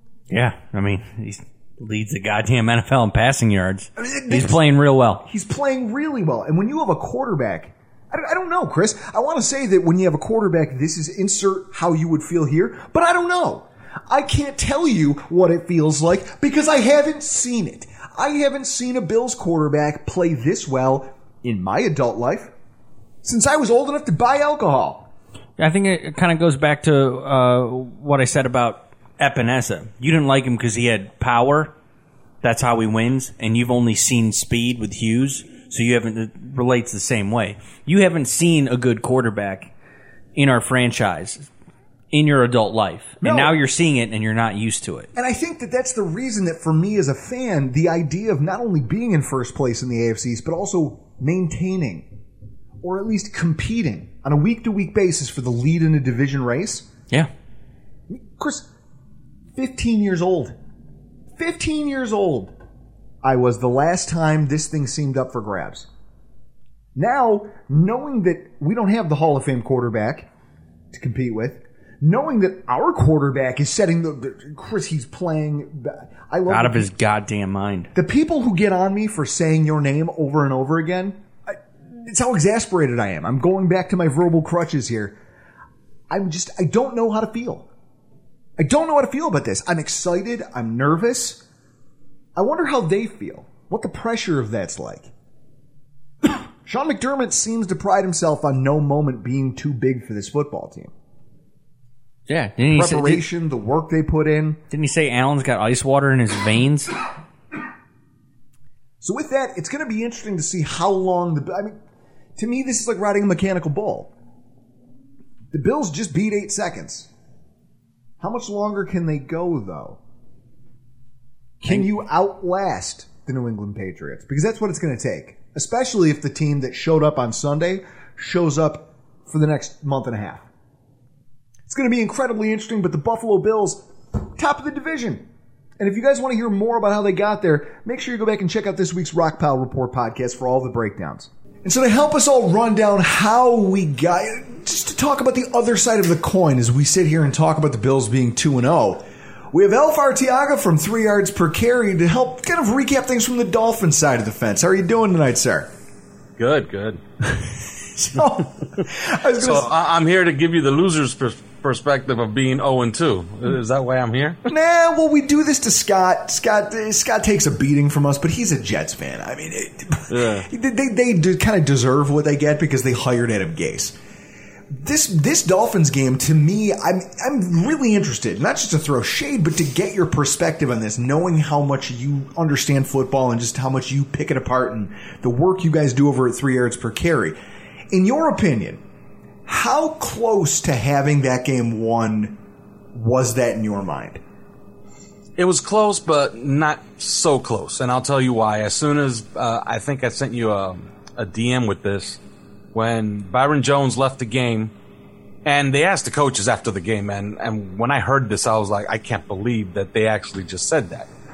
Yeah, I mean, he leads the goddamn NFL in passing yards. He's playing real well. He's playing really well. And when you have a quarterback, I don't, know, Chris. I want to say that when you have a quarterback, this is insert how you would feel here, but I don't know. I can't tell you what it feels like because I haven't seen it. I haven't seen a Bills quarterback play this well in my adult life since I was old enough to buy alcohol. I think it kind of goes back to uh, what I said about Epenesa. You didn't like him because he had power. That's how he wins. And you've only seen speed with Hughes, so you haven't. It relates the same way. You haven't seen a good quarterback in our franchise in your adult life, No. and now you're seeing it, and you're not used to it. And I think that that's the reason that for me as a fan, the idea of not only being in first place in the AFCs, but also maintaining or at least competing on a week to week basis for the lead in a division race. Yeah, Chris, 15 years old. 15 years old. I was the last time this thing seemed up for grabs. Now, knowing that we don't have the Hall of Fame quarterback to compete with, knowing that our quarterback is setting the, the Chris, he's playing. I love out of his goddamn mind. the people who get on me for saying your name over and over again, I, it's how exasperated I am. I'm going back to my verbal crutches here. I'm just, I don't know how to feel. I don't know how to feel about this. I'm excited. I'm nervous. I wonder how they feel. What the pressure of that's like. Sean McDermott seems to pride himself on no moment being too big for this football team. Yeah, didn't he, say, Preparation, the work they put in. didn't he say Allen's got ice water in his veins? So with that, it's going to be interesting to see how long the. I mean, to me, this is like riding a mechanical bull. The Bills just beat eight seconds. How much longer can they go, though? Can you outlast the New England Patriots? Because that's what it's going to take, especially if the team that showed up on Sunday shows up for the next month and a half. It's going to be incredibly interesting, but the Buffalo Bills, top of the division. And if you guys want to hear more about how they got there, make sure you go back and check out this week's Rock Pile Report podcast for all the breakdowns. And so to help us all run down how we got, just to talk about the other side of the coin as we sit here and talk about the Bills being 2 and 0, we have Elf Artiaga from Three Yards Per Carry to help kind of recap things from the Dolphin side of the fence. How are you doing tonight, sir? Good, good. so, I was so I- I'm here to give you the loser's pers- perspective of being 0 and 2. Is that why I'm here? Nah, well, we do this to Scott. Scott uh, Scott takes a beating from us, but he's a Jets fan. I mean, it, Yeah. they they, they do kind of deserve what they get because they hired Adam Gase. This this Dolphins game to me, I'm I'm really interested, not just to throw shade, but to get your perspective on this, knowing how much you understand football and just how much you pick it apart and the work you guys do over at three yards per carry. In your opinion, how close to having that game won was that in your mind? It was close, but not so close. And I'll tell you why. As soon as uh, I think I sent you a, a DM with this, when Byron Jones left the game, and they asked the coaches after the game, and, and when I heard this, I was like, I can't believe that they actually just said that.